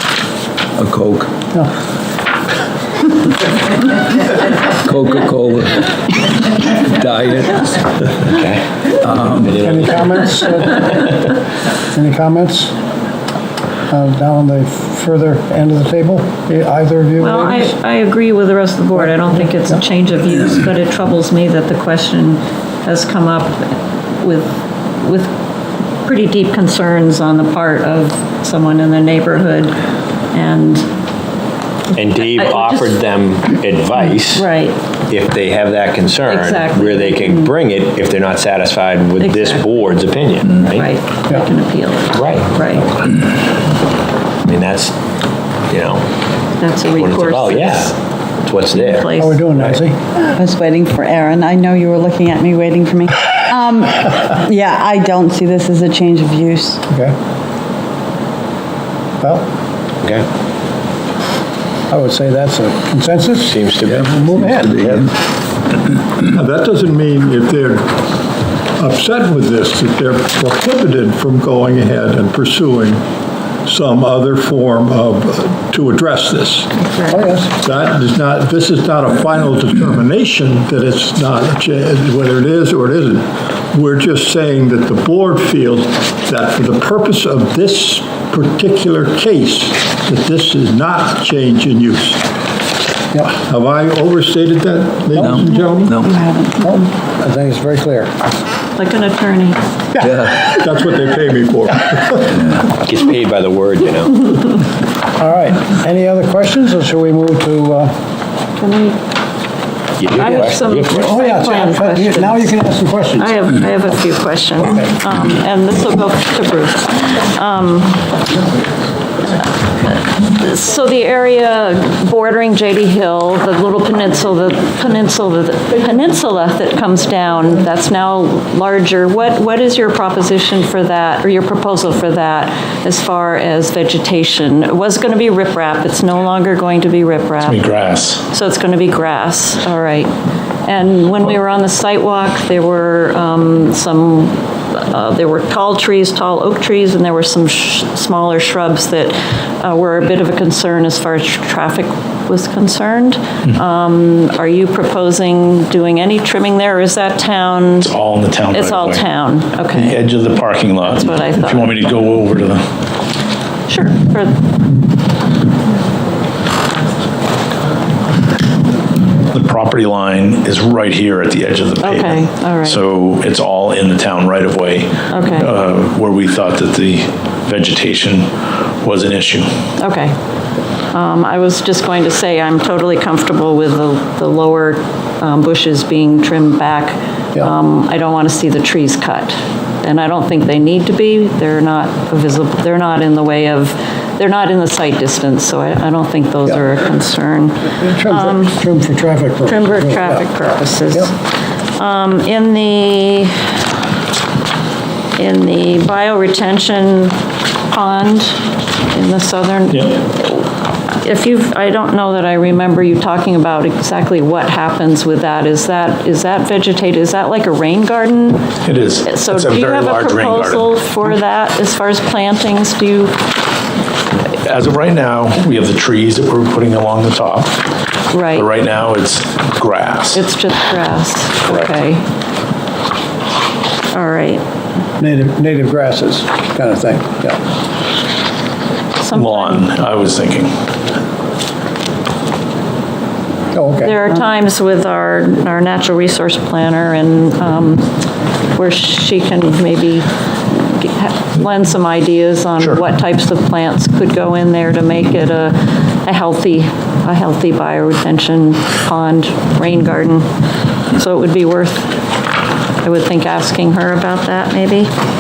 A Coke. Coca-Cola. Diet. Any comments? uh, Any comments? uh, Down the further end of the table, E- either of you Well, I, ladies? I agree with the rest of the board. I don't think it's a change of use, but it troubles me that the question has come up with, with pretty deep concerns on the part of someone in the neighborhood. And, And Dave I- I just- offered them advice. right, If they have that concern. Exactly. Where they can bring it if they're not satisfied with this Exactly. board's opinion, right, right? they can appeal it. Right. Right, I mean, that's, you know, that's a what it's recourse. about, yeah. It's what's there. place. How we Oh, doing, Nancy? I was waiting for Aaron. I know you were looking at me, waiting for me. Um, Yeah, I don't see this as a change of use. Okay. Well, Okay, I would say that's a consensus. seems to be. Move ahead. Yeah. Now, that doesn't mean if they're upset with this, that they're prohibited from going ahead and pursuing some other form of, uh, to address this. Oh, yes. That is not, this is not a final determination that it's not, a cha- whether it is or it isn't. We're just saying that the board feels that for the purpose of this particular case, that this is not a change in use. Yep. Have I overstated that, ladies and gentlemen? No. You haven't. Well, I think it's very clear. Like an attorney. That's what they pay me for. Gets paid by the word, you know? All right. Any other questions, or shall we move to, uh, Can we, You do I have question- you some- question. oh, yeah, Plan it's- now you can ask some questions. I have, I have a few questions, um, and this will go to Bruce. Um, so the area bordering JD Hill, the little peninsula, the peninsula, the peninsula that comes down, that's now larger. What, what is your proposition for that, or your proposal for that, as far as vegetation? It was going to be riprap, it's no longer going to be riprap. It's grass. So it's going to be grass, all right. And when we were on the sidewalk, there were um, some, uh, there were tall trees, tall oak trees, and there were some sh- smaller shrubs that uh, were a bit of a concern as far as tr- traffic was concerned. Um, Are you proposing doing any trimming there, or is that town? It's all in the town right It's all away. town, The okay. edge of the parking lot. That's what I If thought. you want me to go over to the, Sure. for- the property line is right here at the edge of the pavement. Okay, all right. So it's all in the town right of way. Okay. uh, Where we thought that the vegetation was an issue. Okay. Um, I was just going to say, I'm totally comfortable with the the lower um, bushes being trimmed back. Yeah. Um, I don't want to see the trees cut, and I don't think they need to be. They're not a visible, they're not in the way of, they're not in the sight distance, so I I don't think those Yeah. are a concern. Trim for- Trim for traffic purposes. Trim um, for Yeah. traffic purposes. Um, In the, in the bioretention pond in the southern, if you've, I don't know that I remember you talking about exactly what happens with that. Is that, is that vegetated, is that like a rain garden? It is. So It's do you very have a large rain garden. proposal for that as far as plantings? Do you, As of right now, we have the trees that we're putting along the top. right? But right now, it's grass. It's just grass? Correct. Okay. All right. Native, native grasses, kind of thing, yeah. Sometime- Lawn, I was thinking. Oh, okay. There are times with our, our natural resource planner and um, where she can maybe g- ha- lend some ideas on Sure. what types of plants could go in there to make it a, a healthy, a healthy bioretention pond, rain garden. So it would be worth, I would think, asking her about that maybe.